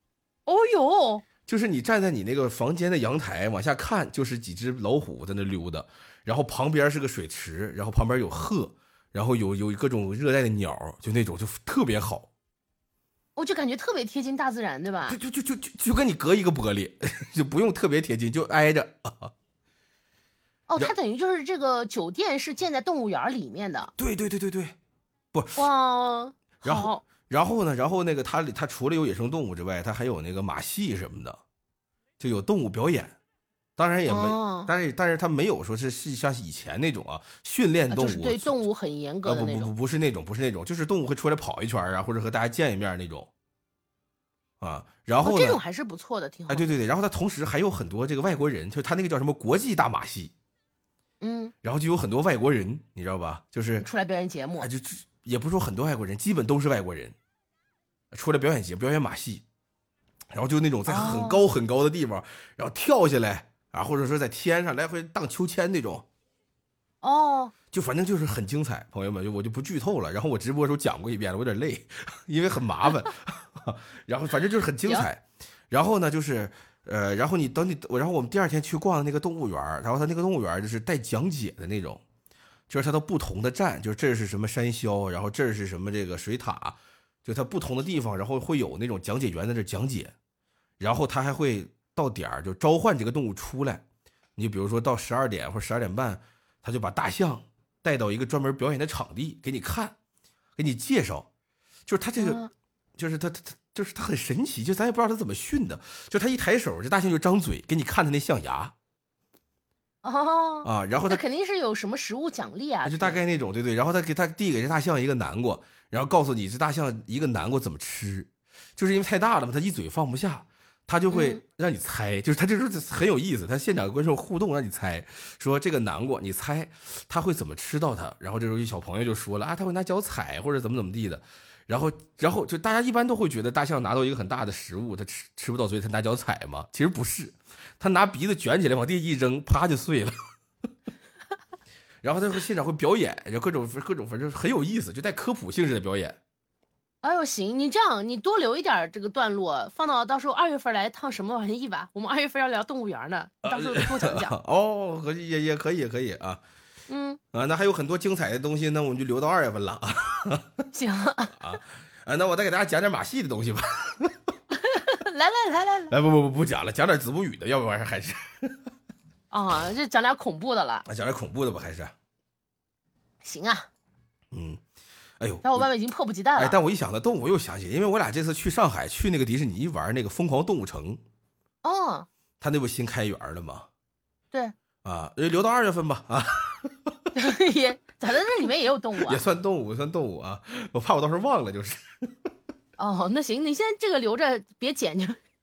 哦呦，就是你站在你那个房间的阳台往下看，就是几只老虎在那溜达，然后旁边是个水池，然后旁边有鹤，然后有有各种热带的鸟，就那种就特别好，我就感觉特别贴近大自然，对吧就？就就就就就跟你隔一个玻璃， 就不用特别贴近，就挨着。哦，然它等于就是这个酒店是建在动物园儿里面的，对对对对对，哇，哦然后好然后呢，然后那个它里它除了有野生动物之外，它还有那个马戏什么的，就有动物表演。当然也没，哦但是但是它没有说是是像以前那种啊，训练啊动物，就是对动物很严格呃的不那不种哦不不是那种不是那种，就是动物会出来跑一圈啊，或者和大家见一面那种，啊，然哦后呢这，种还是不错的，挺好哎的。对对对，然后它同时还有很多这个外国人，就是它那个叫什么国际大马戏，嗯，然后就有很多外国人，你知道吧？就是出来表演节目啊，就就也不是说很多外国人，基本都是外国人，出来表演节表演马戏，然后就那种在很哦高很高的地方，然后跳下来啊，或者说在天上来回荡秋千那种，哦，就反正就是很精彩，朋友们，就我就不剧透了。然后我直播的时候讲过一遍了，我有点累， 因为很麻烦。 然后反正就是很精彩。然后呢，就是呃，然后你等你，然后我们第二天去逛那个动物园儿，然后它那个动物园儿就是带讲解的那种，就是它到不同的站，就是这是什么山魈，然后这是什么这个水塔，就它不同的地方，然后会有那种讲解员在这讲解，然后他还会到点儿就召唤这个动物出来。你比如说到十二点或者十二点半，他就把大象带到一个专门表演的场地给你看，给你介绍，就是他这个，嗯就是他他他就是他很神奇，就咱也不知道他怎么训的，就他一抬手，这大象就张嘴给你看他那象牙哦，啊，然后那他肯定是有什么食物奖励啊之类的，就大概那种，对对，然后他给他递给这大象一个南瓜，然后告诉你这大象一个南瓜怎么吃，就是因为太大了嘛，他一嘴放不下，他就会嗯让你猜，就是他这就是很有意思，他现场跟观众互动让你猜，说这个南瓜你猜他会怎么吃到它，然后这时候一小朋友就说了啊，他会拿脚踩或者怎么怎么地的。然后，然后就大家一般都会觉得大象拿到一个很大的食物，它吃吃不到嘴，它拿脚踩嘛。其实不是，它拿鼻子卷起来往地一扔，啪就碎了。 然后他会现场会表演，就各种各种，反正很有意思，就带科普性质的表演。哎呦，行，你这样，你多留一点儿这个段落，放到到时候二月份来一趟什么玩意吧。我们二月份要聊动物园呢，啊你到时候给我讲讲。 哦，可以也也可以也可以啊嗯，啊，那还有很多精彩的东西，那我们就留到二月份了啊行， 啊，那我再给大家讲点马戏的东西吧。 来来来来来，哎，不不不不讲了，讲点子不语的，要不然还是啊，这讲点恐怖的了。啊讲点恐怖的吧，还是行啊，嗯，哎呦，小伙伴们已经迫不及待哎，了。但我一想到动物，我又想起，因为我俩这次去上海去那个迪士尼玩那个疯狂动物城，哦，它那不新开园了吗？对， 啊，呃留到二月份吧啊，也咱在这里面也有动物也啊。算动物，也算动物啊，我怕我到时候忘了，就是。哦，那行，你先这个留着，别剪 着，